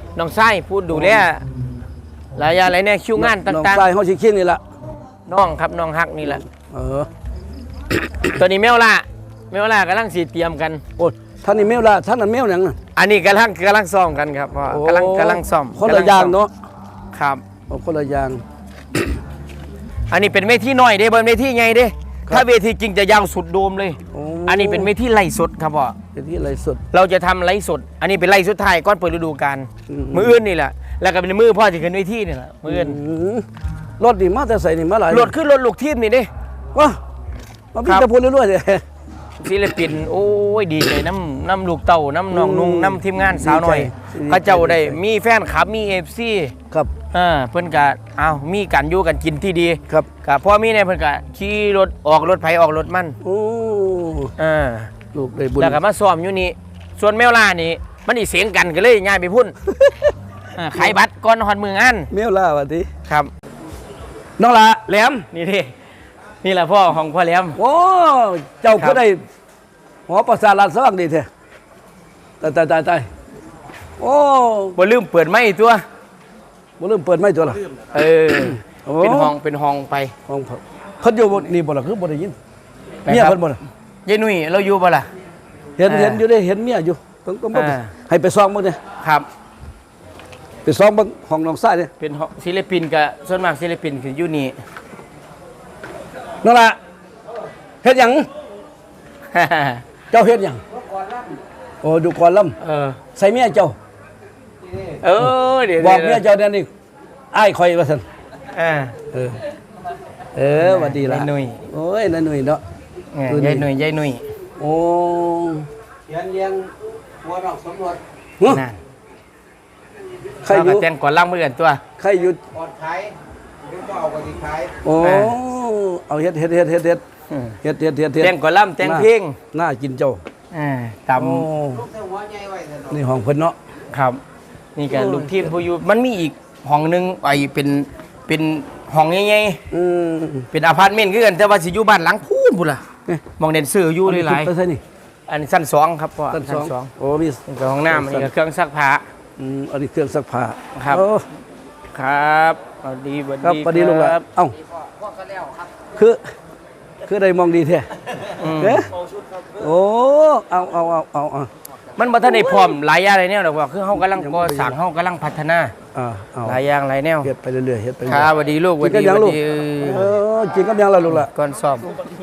น้องไส้พูดดูแลหลายอย่างหลายแนวคิวงานน้องต่างชายเฮาสิคิดนี่ล่ะๆน้องครับน้องฮักนี่แหละเออตัวนี้แมวล่าแมวล่ากำลังสิเตรียมกัน โอ้ท่านนี่แมวล่ะท่านนั้นแมวหยังน่ะอันนี้กำลังกำลังซ้อมกันครับพ่อโอ้กำลังกำลังซ้อมคนละอย่างเนาะครับโอ้คนละอย่าง อันนี้เป็นเวทีน้อยเด้เบิ่นเวทีใหญ่เด้ครับถ้าเวทีจริงจะยาวสุดโดมเลยโอ้อันนี้เป็นเวทีไล่สดครับพ่อ เป็นที่ไรสุดเราจะทำไล่สด อันนี้เป็นไล่สุดท้ายก่อนเปิดฤดูกาลอืม มืออื่นนี่แหละ แล้วก็เป็นมือพ่อที่ขึ้นเวทีนี่แหละมืออื่นมรถนี่มาแต่ใส่นี่มาหลายรถขึ้นรถลูกทีมนี่เด้ว้ามาพี่ครับ จะพูดเรื่อยๆเลย ศิลปินโอ้ยดีใจน้ำน้ำลูกเต่าน้ำน้องนุ่งอืมน้ำทีมงานสาวหน่อย ดีใจ เขาเจ้าได้มีแฟนคลับมีเอฟซีครับอ่าเพิ่นก็เอามีกันอยู่กันกินที่ดีครับกับพ่อมีเนี่ยเพิ่นก็ขี่รถออกรถไผออกรถมันโอ้อ่าลูกได้บุญแล้วก็มาซ้อมอยู่นี่ส่วนแมวล่านี่มันอีเสียงกันก็เลยย้ายไปพุ่นอ่าขายบัตรก่อนฮอดมืองานแมวล่าวันทีครับ น้องละแหลมนี่ดินี่แหละพ่อของพ่อแหลมโอ้เจ้าครัก็บได้ หอประสาทลานสว่างดีแท้ตายตายตายตายโอ้บ่ลืมเปิดไม้ตัวบ่ลืมเปิดไม่ตัวละเออโอ้เป็นห้องเป็นห้องไปห้องเพิ่นเพิ่นอยู่บ่นี่บ่ล่ะคือบ่ได้ยินไปเมียครับเพิ่นบ่ล่ะยายนุ่ยเราอยู่บ่ล่ะเห็นอ่าเห็นอยู่ได้เห็นเมียอยู่ต้องต้องบ่อ่าให้ไปซ่องเบิ่งเด้ครับไปซ่องเบิ่งห้องน้องชายเด้เป็นห้องศิลปินกับส่วนมากศิลปินคืออยู่นี่น้องละเฮ็ดหยัง เจ้าเฮ็ดหยังโอ้ดูก่อนลำเออ ใส่เมียเจ้า เออ เดี๋ยวบอกเมียเจ้าเดี๋ยวนี้อ้ายคอยว่าซั่นเออเออ เออหวัดดีละยายนุ่ยโอ้ยนายหนุ่ยเนาะ เออตัวนี้ยายนุ่ยยายนุ่ยโอ้เขียนเลี้ยงหัวดอกสมรสฮะนั่นใครอเราก็ยู่แต่งก่อนล่างมือกันตัว ใครอยู่อดขายหรือก็เอาไปขายโอ้แม่เอาเฮ็ดเฮ็ดเฮ็ดเฮ็ดเฮ็ดอืม เฮ็ดเฮ็ดเฮ็ดเฮ็ดแต่งก่อนล่ำแต่งเพลงน่ากินเจ้าอ่าตโอ้ลูกเส้นหัวใหญ่ไว้เถอะเนาะนี่ห้องเพิ่นเนาะำครับ นี่ก็โอ้ยลูกทีมผู้อยู่มันมีอีกห้องหนึงไอเป็นเป็นห้องใหญ่อืมๆเป็นอพาร์ตเมนต์คือกันแต่ว่าสิอยู่บ้านหลังพูนพุ่นล่ะเนี่ยมองเด่นซื้ออยู่หลายไปใส่นี่ๆอันนี้ชั้นสองครับพ่อชั้นสองสองโอ้มีนี่ก็ห้องน้ำอันนี้ก็เครื่องซักผ้าอืมอันนี้เครื่องซักผ้าครับโอ้ครับสวัสดีสวัสครับดีพอดีลูกหลานครับเอ้าพ่อก็แล้วครับคือ คือได้มองดีแท้อืมเอ๊ะโอ้เอาเอาเอาเอาเอามันบ่ทันได้พร้อมหลายอย่างหลายแนวดอกว่าคือเฮากำลังก่อสร้างเฮากำลังพัฒนาอ่าเอาหลายอย่างหลายแนวเฮ็ดไปเรื่อยๆเฮ็ดไปคเรื่รัอบยสวัสดีลูกสๆวัสกินดีกันยังสลูวักสดีเอเอออกินกันยังล่ะลูกล่ะ ก่อนสอบ